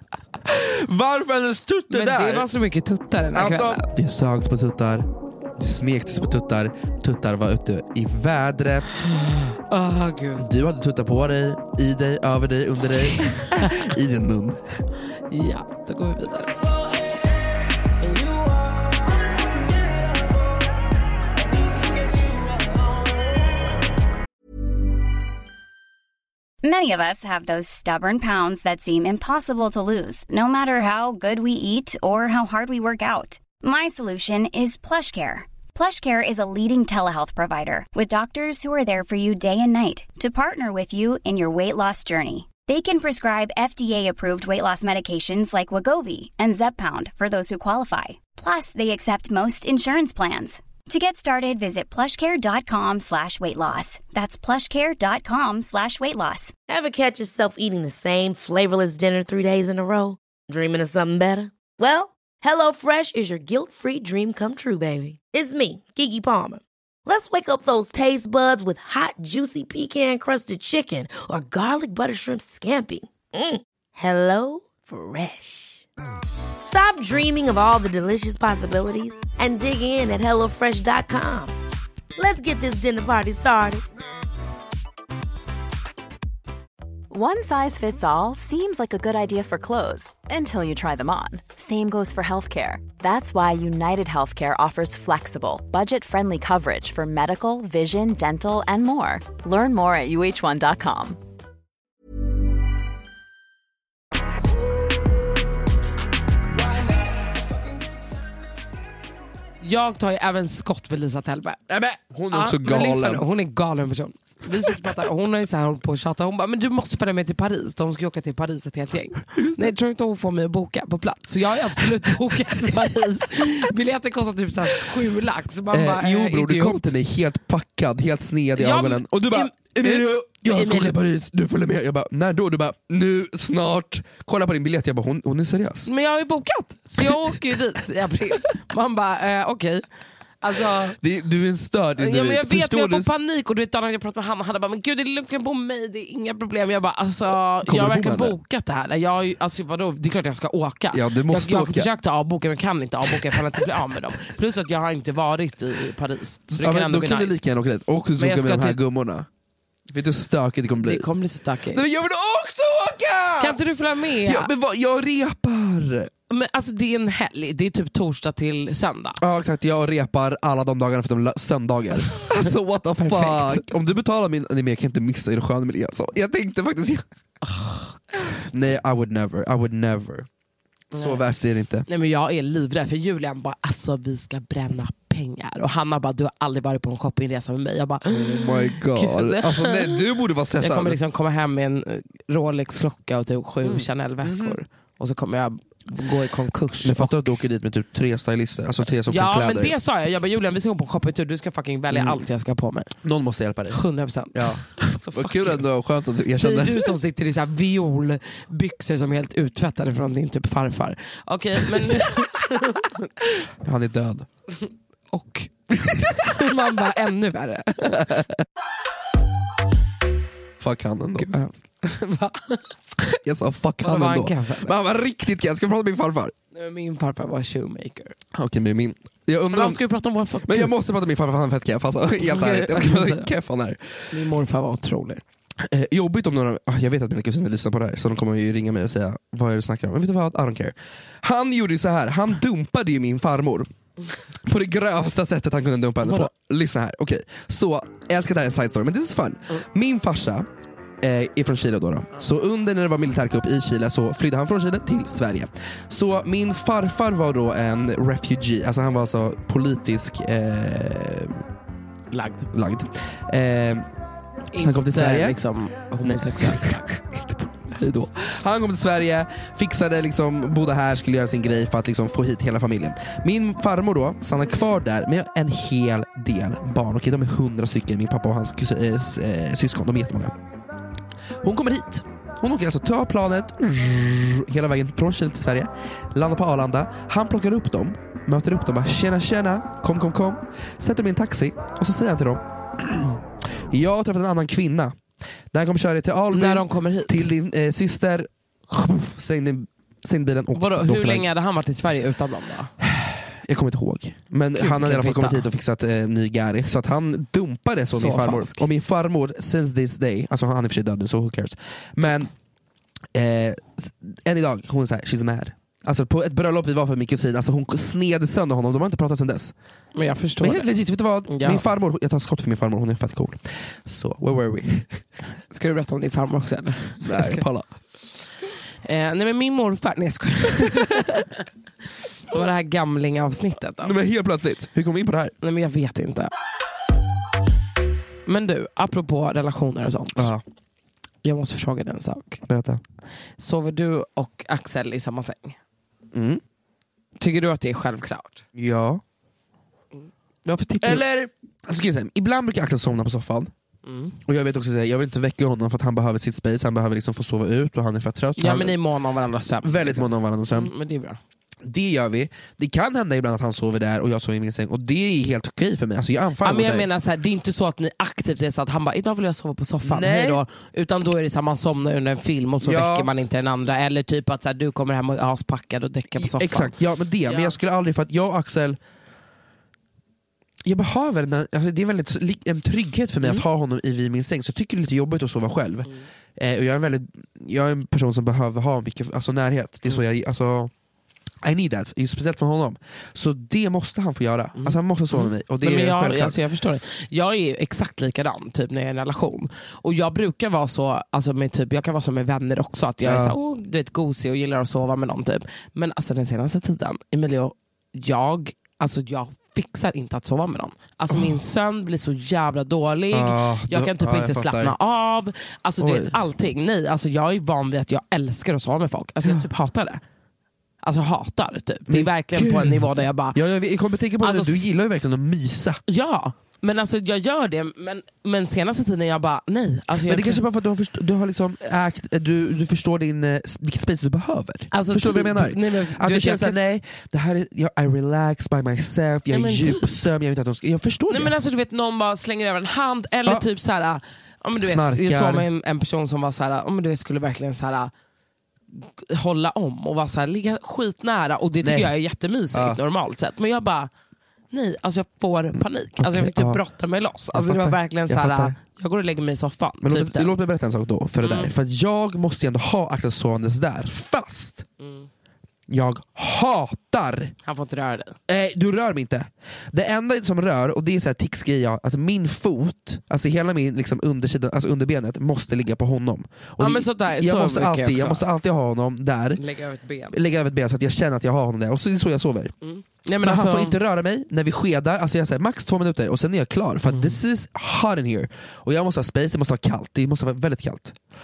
Varför hennes tutte Men det var så mycket tuttar den här Att de- kvällen. Det sögs på tuttar, det smektes på tuttar, tuttar var ute i vädret. Åh, gud. Du hade tuttar på dig, i dig, över dig, under dig, i din mun. Ja, då går vi vidare. Many of us have those stubborn pounds that seem impossible to lose, no matter how good we eat or how hard we work out. My solution is PlushCare. PlushCare is a leading telehealth provider with doctors who are there for you day and night to partner with you in your weight loss journey. They can prescribe FDA-approved weight loss medications like Wagovi and Zepbound for those who qualify. Plus, they accept most insurance plans. To get started, visit plushcare.com slash weight loss. That's plushcare.com slash weight loss. Ever catch yourself eating the same flavorless dinner three days in a row? Dreaming of something better? Well, HelloFresh is your guilt free dream come true, baby. It's me, Gigi Palmer. Let's wake up those taste buds with hot, juicy pecan crusted chicken or garlic butter shrimp scampi. Mm. Hello Fresh. Stop dreaming of all the delicious possibilities and dig in at HelloFresh.com. Let's get this dinner party started. One size fits all seems like a good idea for clothes until you try them on. Same goes for healthcare. That's why United Healthcare offers flexible, budget friendly coverage for medical, vision, dental, and more. Learn more at uh1.com. Jag tar ju även skott för Lisa Tellberg. Nej, men, hon är Ja, också men lyssna nu, galen. hon är en galen person. Vi sitter och pratar, hon har ju så här hållit på och tjatat. Hon bara, men du måste följa med till Paris. De ska ju åka till Paris ett helt gäng. Nej, jag tror inte hon får mig att boka på plats. Så jag har ju absolut bokat till Paris. Biljetten kostar typ så här sju lax. Man Eh, bara, jo eh, bror, du idiot. kom till mig helt packad, helt sned i Ja, ögonen. men- Och du bara Em- Emilio, jag ska åka Emilio. till Paris, du följer med. Jag bara när då? Du bara nu, snart. Kolla på din biljett, jag bara hon, hon är seriös. Men jag har ju bokat. Så jag åker ju dit i april. Man bara, eh, okej. Alltså, Det, du är en störd individ. Ja, men jag vet, men Förstår jag du? får panik. Och du vet, när jag pratade med han, han hade bara, men gud det är lugnt, jag kan bo med mig, det är inga problem. Jag bara, alltså, jag du har bo verkligen med henne? bokat det här. Jag, har ju- alltså, vadå, det är klart jag ska åka. Ja, du måste jag jag åka. försökte avboka, men kan inte avboka för att inte bli av med dem. Plus att jag har inte varit i Paris, så det Ja, kan men ändå då bli kan nice. vi lika gärna åka dit. Och så Men åka jag med ska de här till- gummorna. Vet du hur stökigt det kommer bli? Det kommer bli så stökigt. Nej, men jag vill också åka! Kan inte du följa med? ja, men vad, jag repar! Men, alltså, det är en helg, det är typ torsdag till söndag. Ja exakt, jag repar alla de dagarna förutom lö- söndagar. Alltså what the fuck. Om du betalar min... Nej men jag kan inte missa en skön miljö. Så jag tänkte faktiskt... Nej I would never, I would never. Så värst är det inte. Nej, men jag är livrädd för Julian bara, alltså vi ska bränna pengar. Och Hanna bara, du har aldrig varit på en shoppingresa med mig. Jag bara, Oh my god. Gud. Alltså nej, du borde vara stressad. Jag kommer liksom komma hem med en eh, Rolex-klocka och typ sju Mm. Chanel-väskor. Och så kommer jag gå i konkurs. Mhm. Men fattar du att du åker dit med typ tre stylister? Alltså tre som Ja kläder. men det sa jag. Jag bara Julian vi ska gå på en shoppingtur, du ska fucking välja allt jag ska ha på mig. Någon måste hjälpa dig. 100%. Ja. Alltså, Vad fuck kul you. ändå, skönt att du Säger erkänner. du som sitter i så här violbyxor som är helt uttvättade från din typ farfar. Okej men... Han är död. Och? Man bara ännu värre. Fuck han ändå. Gud vad hemskt. Va? Jag sa fuck Vadå, han var han ändå. kaffe, eller? Men han var riktigt kall. Ska vi prata med min farfar? Nej, men Min farfar var shoemaker. Okej, men min... Jag undrar om... Varför ska vi prata om vår farfar? Men jag måste prata med min farfar, för han är fett keff. Alltså, helt Okej. ärligt. Jag ska prata med keff han är. Min morfar var otrolig. Eh, jobbigt om några... ah, Jag vet att mina kusiner lyssnar på det här, så de kommer ju ringa mig och säga vad är det du snackar om? Men vet du vad? I don't care. Han gjorde ju så här. han dumpade ju min farmor. På det grövsta sättet han kunde dumpa henne på. Vadå? Lyssna här, okej. Så, jag älskar det här är en side story, men this is fun. Mm. Min farsa eh, är från Chile då, då. Så under när det var militärkupp i Chile så flydde han från Chile till Sverige. Så min farfar var då en refugee, alltså han var alltså politisk eh, Lagd. lagd. Eh, han kom till Inte Sverige. liksom homosexuell. Hej då. Han kom till Sverige, fixade liksom, bodde här, skulle göra sin grej för att liksom få hit hela familjen. Min farmor då stannade kvar där med en hel del barn. Okej, de är hundra stycken, min pappa och hans kus- eh, s- eh, syskon. De är jättemånga. Hon kommer hit. Hon åker alltså, tar planet hela vägen från Chile till Sverige, landar på Arlanda. Han plockar upp dem, möter upp dem bara “tjena tjena, kom kom kom”. Sätter dem i en taxi och så säger han till dem “jag har träffat en annan kvinna. Den här kommer köra dig till Alby, När de kommer hit. till din eh, syster, slängde in slängde bilen och Vadå, de åkte hur iväg. länge hade han varit i Sverige utan dem då? Jag kommer inte ihåg. Men Gud, han hade i alla vilken fall kommit fitta. hit och fixat eh, ny Gary. Så att han dumpade så, Så min farmor. falsk. Och min farmor, since this day, alltså han är i och för sig död nu så who cares. Men eh, s- än idag, hon är såhär, she's mad. Alltså på ett bröllop vi var för min kusin, alltså hon sned sönder honom, de har inte pratat sedan dess. Men jag förstår Men helt det. legit, vet du vad? Ja. Min farmor, jag tar skott för min farmor, hon är fett cool. Så, where were we? Ska du berätta om din farmor också eller? Nej, palla. Eh, nej men min morfar, nej jag skojar. det var det här gamlingavsnittet. Då. Nej, Men helt plötsligt, hur kom vi in på det här? Nej men jag vet inte. Men du, apropå relationer och sånt. Ja, Jag måste fråga dig en sak. berätta. Sover du och Axel i samma säng? Mm. Tycker du att det är självklart? Ja. Varför tittar du? Eller, jag skulle säga, ibland brukar Axel somna på soffan. Mm. Och jag vet också säga, jag vill inte väcka honom för att han behöver sitt space, han behöver liksom få sova ut och han är för trött. så Ja han- men ni är måna om varandras sömn. Väldigt måna om varandras sömn. Mm, Men det är bra. Det gör vi. Det kan hända ibland att han sover där och jag sover i min säng och det är helt okej för mig. Alltså jag anfaller Ja, men mot jag dig. menar så här, det är inte så att ni aktivt är så att han bara idag vill jag sova på soffan, Nej. hej då. Utan då är det så här, man somnar under en film och så Ja. väcker man inte den andra. Eller typ att så här, du kommer hem och är aspackad och däckar på soffan. Exakt, ja men det. Men Ja. jag skulle aldrig, för att jag och Axel jag behöver den, här- alltså det är väldigt, li- en trygghet för mig Mm. att ha honom i vid min säng, så jag tycker det är lite jobbigt att sova själv. Eh, och jag, är en väldigt, jag är en person som behöver ha mycket alltså närhet. Det är så Mm. jag, alltså, I need that, just speciellt från honom. Så det måste han få göra. Alltså han måste sova med mig. Och det Mm. Nej, är men jag, självklart. alltså jag förstår det. Jag är ju exakt likadan typ, när jag är i en relation. Och jag brukar vara så, alltså, med typ, jag kan vara så med vänner också, att jag är Ja. så här, oh, du vet, gosig och gillar att sova med någon. Typ. Men alltså, den senaste tiden, Emilio, jag, alltså, jag fixar inte att sova med någon. Alltså, Min sömn blir så jävla dålig, Ah, jag då- kan typ ja, jag inte fattar. slappna av. Alltså, du Oj. vet, allting. Nej, alltså, jag är van vid att jag älskar att sova med folk. Alltså, jag typ hatar det. Alltså hatar typ. Det är Men verkligen på en gud. nivå där jag bara, Ja, jag, jag kommer tänka på det, Alltså, nu. du gillar ju verkligen att mysa. Ja, Men alltså jag gör det, men, men senaste tiden jag bara nej. Alltså, jag Men det kanske bara för att du har, först- du har liksom ägt, du, du förstår din, eh, s- vilket space du behöver. Alltså, förstår du vad jag typ. Nej, menar? men att du du, vet, jag känner såhär, kan- nej, det här är, jag, I relax by myself, Nej, jag är men typ. djupsömn, jag, vet inte att de ska- jag förstår Nej det. men alltså du vet någon bara slänger över en hand eller Ja. typ så här. Ja, men du vet, jag Snarkar. såg med en, en person som var så här, ja, men du vet, skulle verkligen så här, hålla om och vara så här, ligga skitnära och det tycker Nej. jag är jättemysigt Ja. normalt sett. Men jag bara, nej alltså jag får panik. Alltså jag Okej, fick typ ja. brotta mig loss. Jag Alltså, det var fattar. verkligen så Jag här, fattar. jag går och lägger mig i soffan. Men typ Mm. låt, den. låt mig berätta en sak då, för det där. För att jag måste ju ändå ha akta sovandes där, fast Mm. jag hatar Han får inte röra dig. Nej, du rör mig inte. Det enda som rör, och det är så här tics-grej jag, att min fot, alltså hela min liksom undersida, alltså underbenet, måste ligga på honom. Och Ja, men så där, jag, så måste brukar jag alltid, jag också. måste alltid ha honom där, Lägga över ett ben. lägga över ett ben så att jag känner att jag har honom där. Och så, det är så jag sover. Nej, men Men alltså, han får inte röra mig när vi skedar, alltså jag säger max två minuter och sen är jag klar. Mm. För att this is hot in here. Och jag måste ha space, det måste vara kallt, det måste vara väldigt kallt.